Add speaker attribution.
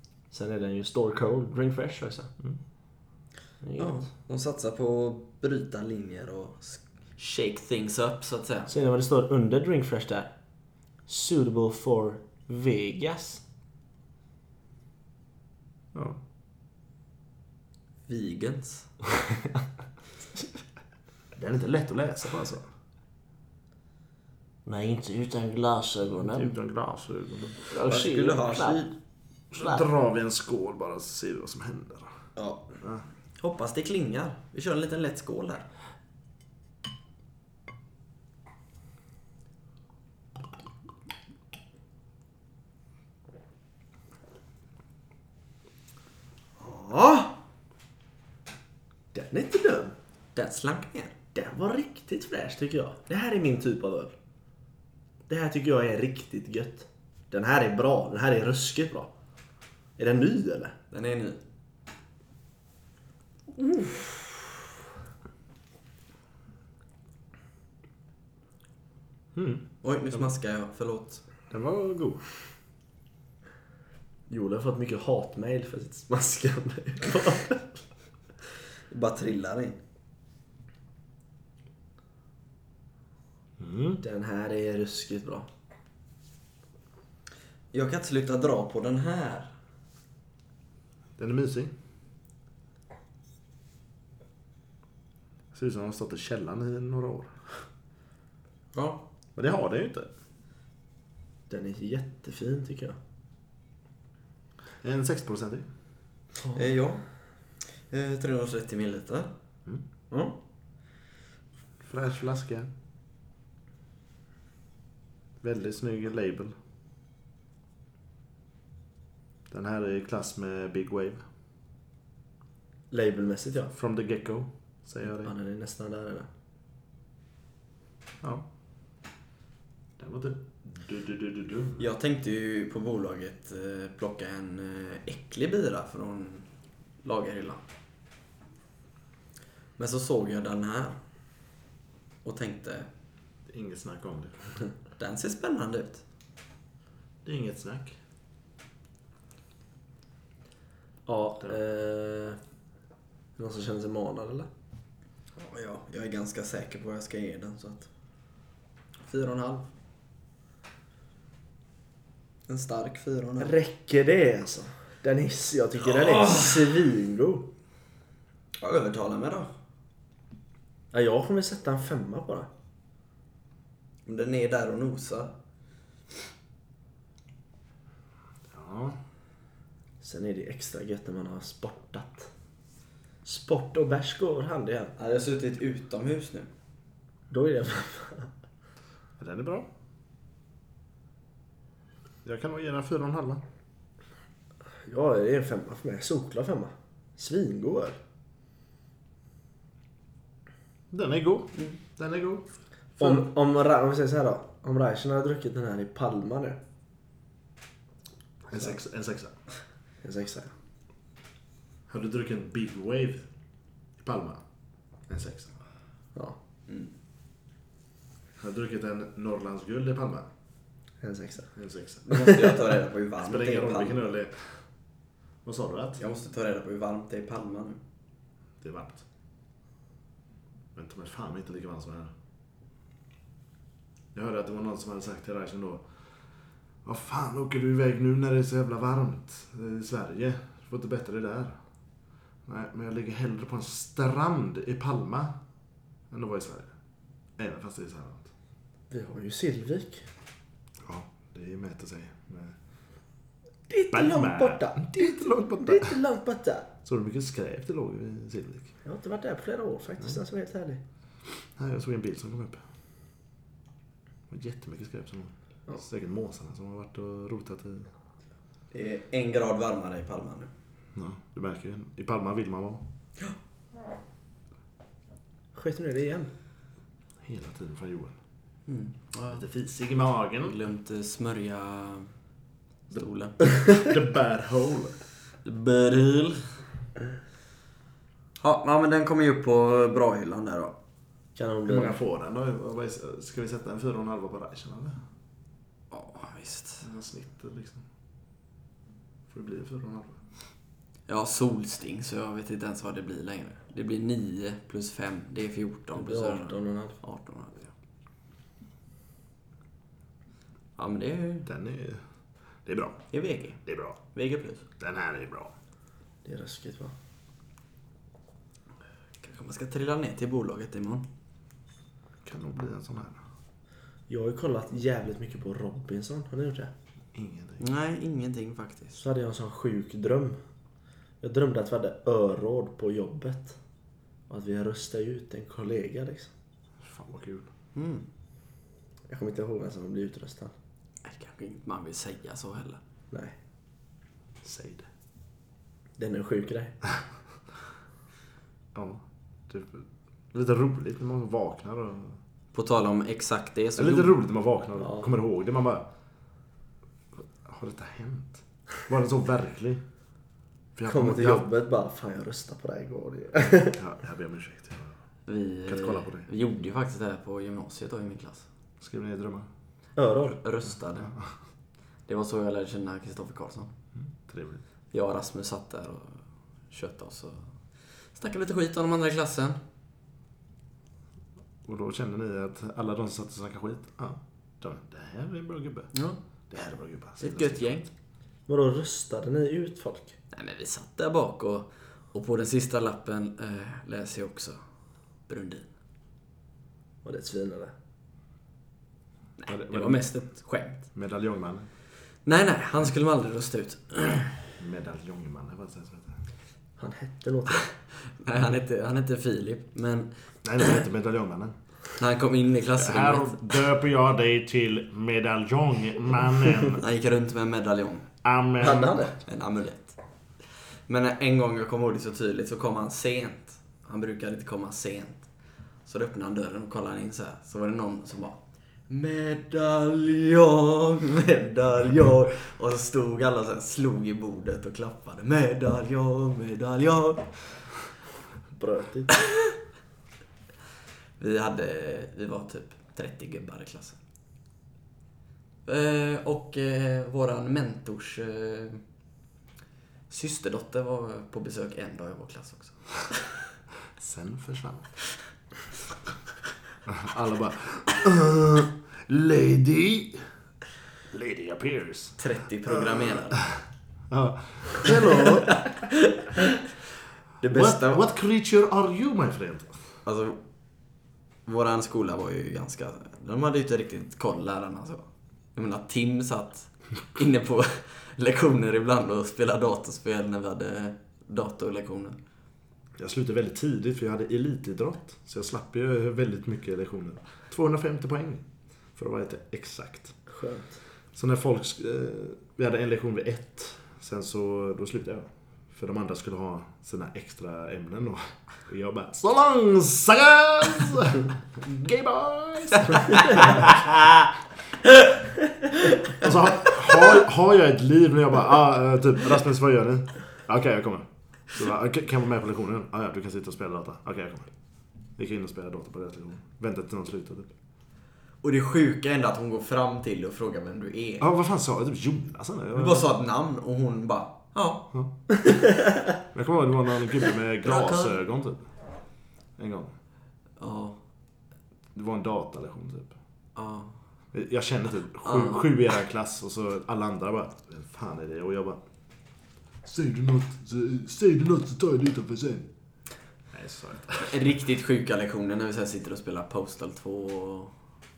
Speaker 1: Sen är den ju store cold, drink fresh också. Mm. Det är
Speaker 2: Ja,
Speaker 1: gött.
Speaker 2: de satsar på att bryta linjer och s- shake things up så att säga.
Speaker 1: Ser ni vad det står under drink fresh där? Suitable for Vegas.
Speaker 3: Ja.
Speaker 2: Vegans.
Speaker 3: Den är inte lätt att läsa på alltså.
Speaker 1: Nej, inte utan glasögonen.
Speaker 3: Utan glasögon.
Speaker 1: Jag ser
Speaker 2: skulle ha
Speaker 1: knappt.
Speaker 2: kyl.
Speaker 3: Så drar vi en skål bara så ser vi vad som händer.
Speaker 2: Ja. Hoppas det klingar. Vi kör en liten lätt skål här. Ja!
Speaker 1: Den är inte dum.
Speaker 2: Den slank ner.
Speaker 1: Den var riktigt fräsch tycker jag. Det här är min typ av öl. Det här tycker jag är riktigt gött. Den här är bra. Den här är ruskigt bra. Är den ny eller?
Speaker 2: Den är ny. Oj, nu smaskar jag. Förlåt.
Speaker 3: Den var god.
Speaker 1: Joel har fått mycket hatmejl för sitt smaskande.
Speaker 2: Det bara trillar in.
Speaker 1: den här är ruskigt bra.
Speaker 2: Jag kan inte sluta dra på den här.
Speaker 3: Den är mysig. Ser ut som den har stått i källaren i några år.
Speaker 2: Ja.
Speaker 3: Men det har den ju inte.
Speaker 1: Den är jättefin tycker jag.
Speaker 3: En 6-procentig.
Speaker 2: Eh, ja. Eh, 330 milliliter. Ja.
Speaker 3: Fräsch flaska. Väldigt snygg label. Den här är i klass med Big Wave.
Speaker 1: Labelmässigt ja.
Speaker 3: From the Gecko, säger jag
Speaker 1: Ja,
Speaker 3: det.
Speaker 1: den är nästan där redan.
Speaker 3: Ja. Den var du. Du, du, du, du, du.
Speaker 2: Jag tänkte ju på bolaget eh, plocka en eh, äcklig bira från lagerhyllan. Men så såg jag den här och tänkte,
Speaker 3: Inget snack om det.
Speaker 2: den ser spännande ut.
Speaker 3: Det är inget snack.
Speaker 1: Ja, eh, någon som känner sig manad eller?
Speaker 2: Ja, ja, jag är ganska säker på vad jag ska ge den så att... Fyra och en halv. En stark fyra och en halv.
Speaker 1: Räcker det alltså? Den är, jag tycker den
Speaker 2: Ah.
Speaker 1: är svingod.
Speaker 2: Ja, Övertala mig då.
Speaker 1: Ja, jag kommer sätta en femma på den.
Speaker 2: Om den är där och nosar.
Speaker 3: Ja.
Speaker 1: Sen är det ju extra gött när man har sportat. Sport och bärs går hand i hand.
Speaker 2: Hade jag suttit utomhus nu?
Speaker 1: Då är det en femma.
Speaker 3: Den är bra. Jag kan nog ge den fyra och en halva.
Speaker 1: Ja, det är en femma för mig. Solklar femma. Svingod öl.
Speaker 3: Den är god. Den är god.
Speaker 1: Om, om, Ra- om vi säger så här då. Om Reichen hade druckit den här i Palma nu.
Speaker 3: En sexa. En sexa.
Speaker 1: En sexa.
Speaker 3: Har du druckit en Big Wave i Palma? En sexa. Mm.
Speaker 1: Ja,
Speaker 3: Har du druckit en Norrlands guld i Palma?
Speaker 1: en sexa.
Speaker 3: En sexa.
Speaker 2: Nu måste jag ta reda på hur varmt
Speaker 3: Spelar
Speaker 2: det
Speaker 3: ingen
Speaker 2: är i
Speaker 3: roll vilken
Speaker 2: Palma.
Speaker 3: öl det är. Vad sa du att?
Speaker 2: Jag måste ta reda på hur varmt det är i Palma nu.
Speaker 3: Det är varmt. Men ta mig fan inte lika varm som här. Jag hörde att det var någon som hade sagt till Reichen då. Vad fan åker du iväg nu när det är så jävla varmt i Sverige? Du får inte bättre det där. Nej, men jag ligger hellre på en strand i Palma än att vara i Sverige. Även fast det är så här varmt.
Speaker 1: Vi har ju Silvik.
Speaker 3: Ja, det mäter sig med...
Speaker 1: Det är inte
Speaker 3: Palma.
Speaker 1: långt borta.
Speaker 3: Det är inte långt borta.
Speaker 1: Det är inte långt borta.
Speaker 3: Så du hur mycket skräp det låg i Silvik?
Speaker 1: Jag har inte varit där på flera år faktiskt, alltså helt ärlig.
Speaker 3: Nej, jag såg en bild som kom upp. Det var jättemycket skräp som låg.
Speaker 1: Ja.
Speaker 3: Säkert måsarna som har varit och rotat i...
Speaker 2: Det är en grad varmare i Palma nu.
Speaker 3: Ja, du märker ju. I Palma vill man vara.
Speaker 1: Skit nu i det igen.
Speaker 3: Hela tiden från Johan.
Speaker 2: Mm.
Speaker 3: Lite fisig i magen.
Speaker 2: Glömt eh, smörja stolen.
Speaker 3: The bad hole.
Speaker 2: Beril. Ja, ja, men den kommer ju upp på bra hyllan där då.
Speaker 3: Hur
Speaker 1: Kanonbil.
Speaker 3: många får den då? Vad är- Ska vi sätta en fyra och en halva på Reichen eller?
Speaker 2: Ja, visst.
Speaker 3: En snitt liksom. Får det bli en fyra och en halva?
Speaker 2: Jag har solsting så jag vet inte ens vad det blir längre. Det blir 9 plus 5. Det är 14 plus 18.
Speaker 1: 18,5.
Speaker 2: 18 ja. ja, men det är,
Speaker 3: Den är... Det är bra.
Speaker 2: det är VG.
Speaker 3: Det är bra.
Speaker 2: VG plus.
Speaker 3: Den här är bra.
Speaker 1: Det är ruskigt va?
Speaker 2: Kanske man ska trilla ner till bolaget imorgon.
Speaker 3: Kan nog bli en sån här.
Speaker 1: Jag har ju kollat jävligt mycket på Robinson. Har ni gjort det?
Speaker 3: Ingenting.
Speaker 2: Nej, ingenting faktiskt.
Speaker 1: Så hade jag en sån sjuk dröm. Jag drömde att vi hade öråd på jobbet. Och att vi röstade ut en kollega liksom.
Speaker 3: Fan vad kul.
Speaker 2: Mm.
Speaker 1: Jag kommer inte ihåg vem som blev utröstad.
Speaker 2: Det är kanske inte man vill säga så heller.
Speaker 1: Nej,
Speaker 3: Säg det.
Speaker 1: den är en sjuk grej.
Speaker 3: Ja. Det är lite roligt när man vaknar och...
Speaker 2: På tal om exakt det så...
Speaker 3: Det är lite roligt när man vaknar och
Speaker 1: Ja.
Speaker 3: kommer ihåg det. Man bara... Har detta hänt? Var den så verklig? För jag
Speaker 1: Kommer till
Speaker 3: jag-
Speaker 1: jobbet bara, fan jag röstade på dig igår.
Speaker 3: Ja, jag ber om ursäkt.
Speaker 2: Vi,
Speaker 3: Kan inte kolla på det.
Speaker 2: vi gjorde ju faktiskt det här på gymnasiet då i min klass.
Speaker 3: Skriv ner drömmar.
Speaker 1: Öråd.
Speaker 2: Röstade. Det var så jag lärde känna Kristoffer Karlsson.
Speaker 3: Trevligt.
Speaker 2: Jag och Rasmus satt där och köttade oss och snackade lite skit om de andra i klassen.
Speaker 3: Och då känner ni att alla de som satt och snackade skit, ja, de, det här är en bra gubbe.
Speaker 2: Ja,
Speaker 3: Det här är en bra gubbe.
Speaker 2: det är ett gött gäng.
Speaker 1: Vadå röstade ni ut folk?
Speaker 2: Nej men vi satt där bak och, och på den sista lappen eh, läser jag också Brundin.
Speaker 1: Var det ett svin eller?
Speaker 2: Nej, det var mest ett skämt.
Speaker 3: Medaljongmannen.
Speaker 2: Nej, nej, han skulle man aldrig rösta ut.
Speaker 3: Medaljongmannen, vad sägs det?
Speaker 1: Han hette något.
Speaker 2: Nej, han hette, han hette Filip, men
Speaker 3: Nej, nej, det är inte medaljongmannen.
Speaker 2: när han kom in i
Speaker 3: Här
Speaker 2: klassrummet,
Speaker 3: döper jag dig till medaljongmannen.
Speaker 2: han gick runt med en medaljong.
Speaker 3: Amen.
Speaker 1: Hade han det?
Speaker 2: En amulett. Men en gång, jag kommer ihåg det så tydligt, så kom han sent. Han brukade inte komma sent. Så då öppnade han dörren och kollade in så här. Så var det någon som bara Medaljong, medaljong. Och så stod alla så här, slog i bordet och klappade. Medaljong, medaljong.
Speaker 1: Bröt inte.
Speaker 2: Vi hade, vi var typ 30 gubbar i klassen. Eh, och eh, våran mentors eh, systerdotter var på besök en dag i vår klass också.
Speaker 3: Sen försvann Alla bara... "Uh, lady... Lady appears.
Speaker 2: 30 programmerare.
Speaker 3: Ja. Hello,
Speaker 2: Det
Speaker 3: what,
Speaker 2: bästa var...
Speaker 3: what creature are you my friend?
Speaker 2: Alltså, våran skola var ju ganska... De hade ju inte riktigt koll lärarna så. Jag menar, Tim satt inne på lektioner ibland och spelade datorspel när vi hade datorlektioner.
Speaker 3: Jag slutade väldigt tidigt för jag hade elitidrott. Så jag slapp ju väldigt mycket lektioner. 250 poäng. För att vara lite exakt.
Speaker 1: Skönt.
Speaker 3: Så när folk... sk- eh, Vi hade en lektion vid ett. Sen så, då slutade jag. För de andra skulle ha sina extra ämnen då. Och jag bara Så långsamt! Gay boys! Och så har, har, har jag ett liv när jag bara ah, eh, typ Rasmus vad gör ni? "Ah, Okej jag kommer. Så bara, "Okej, kan jag vara med på lektionen? Ah, ja, du kan sitta och spela data. Okej jag kommer. Gick in och spelade data på deras lektion. Väntade tills de slutade. typ.
Speaker 2: Och det sjuka är ändå att hon går fram till och frågar vem du är.
Speaker 3: Ja ah, vad fan sa jag? Typ Jonas eller?
Speaker 2: Du bara sa ett namn och hon bara ja.
Speaker 3: Jag kommer ihåg det var någon gubbe med glasögon typ. En gång.
Speaker 2: Ja.
Speaker 3: Det var en datalektion typ.
Speaker 2: Ja.
Speaker 3: Jag kände typ sju,
Speaker 2: Ja.
Speaker 3: sju i er klass och så alla andra bara, vem fan är det? Och jag bara, säger du något, så- säger du något så tar jag det utanför sen. Nej, så
Speaker 2: Riktigt sjuka lektioner när vi sen sitter och spelar Postal 2 och